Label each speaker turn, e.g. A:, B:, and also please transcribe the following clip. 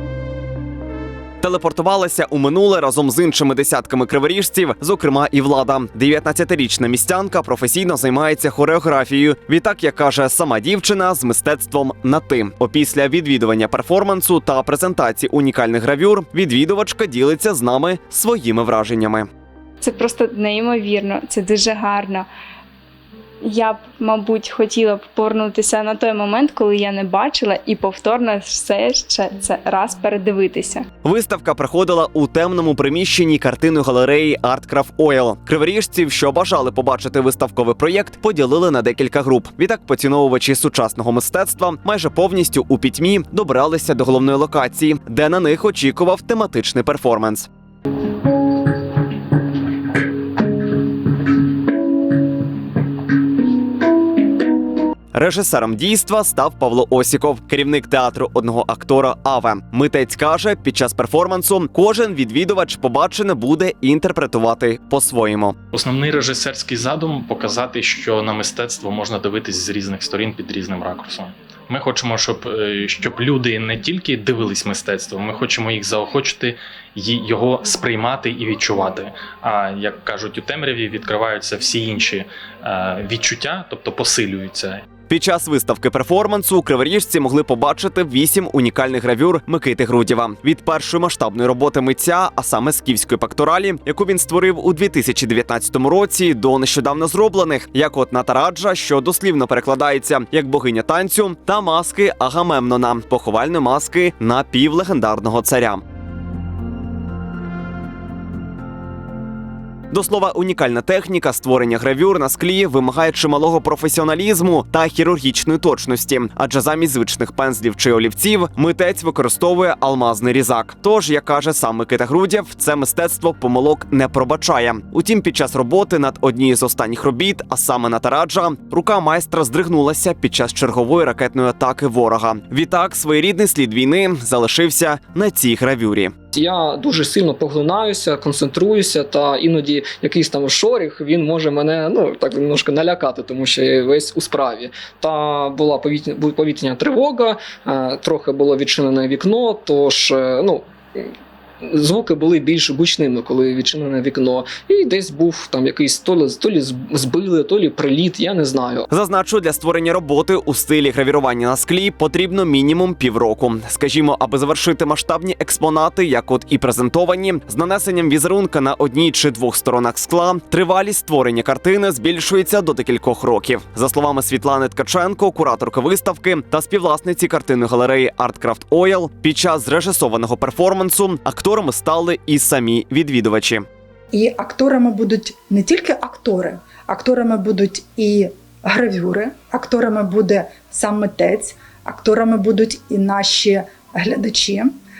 A: Телепортувалася у минуле разом з іншими десятками криворіжців, зокрема і влада. 19-річна містянка професійно займається хореографією. Відтак, як каже сама дівчина, з мистецтвом на ти. Опісля відвідування перформансу та презентації унікальних гравюр відвідувачка ділиться з нами своїми враженнями.
B: Це просто неймовірно, це дуже гарно. Я б, мабуть, хотіла б повернутися на той момент, коли я не бачила, і повторно все ще це раз передивитися.
A: Виставка проходила у темному приміщенні картинної галереї Artcraft Oil. Криворіжців, що бажали побачити виставковий проєкт, поділили на декілька груп. Відтак, поціновувачі сучасного мистецтва майже повністю у пітьмі добралися до головної локації, де на них очікував тематичний перформанс. Режисером дійства став Павло Осіков, керівник театру одного актора Аве. Митець каже, під час перформансу кожен відвідувач побачене буде інтерпретувати по-своєму.
C: Основний режисерський задум показати, що на мистецтво можна дивитись з різних сторін під різним ракурсом. Ми хочемо, щоб, е, щоб люди не тільки дивились мистецтво, ми хочемо їх заохочити його сприймати і відчувати. А як кажуть у темряві, відкриваються всі інші е, відчуття, тобто посилюються.
A: Під час виставки перформансу криворіжці могли побачити вісім унікальних гравюр Микити Грудєва від першої масштабної роботи митця, а саме скіфської пакторалі, яку він створив у 2019 році, до нещодавно зроблених, як от Натараджа, що дослівно перекладається як богиня танцю, та маски Агамемнона, поховальної маски напівлегендарного царя. До слова, унікальна техніка створення гравюр на склі вимагає чималого професіоналізму та хірургічної точності, адже замість звичних пензлів чи олівців митець використовує алмазний різак. Тож, як каже сам Микита Грудєв, це мистецтво помилок не пробачає. Утім, під час роботи над однією з останніх робіт, а саме на тараджа, рука майстра здригнулася під час чергової ракетної атаки ворога. Відтак, своєрідний слід війни залишився на цій гравюрі.
D: Я дуже сильно поглинаюся, концентруюся, та іноді якийсь там шоріх він може мене ну так немножко налякати, тому що я весь у справі. Та була повітря, повітряна тривога, е, трохи було відчинене вікно, тож е, ну. Звуки були більш гучними, коли відчинене вікно, і десь був там якийсь то лі, то лі збили, то лі приліт, я не знаю.
A: Зазначу, для створення роботи у стилі гравірування на склі потрібно мінімум півроку. Скажімо, аби завершити масштабні експонати, як от і презентовані, з нанесенням візерунка на одній чи двох сторонах скла, тривалість створення картини збільшується до декількох років. За словами Світлани Ткаченко, кураторка виставки та співвласниці картинної галереї Artcraft Oil, під час зрежисованого перформансу акторами стали і самі відвідувачі.
E: І акторами будуть не тільки актори, акторами будуть і гравюри, акторами буде сам митець, акторами будуть і наші глядачі.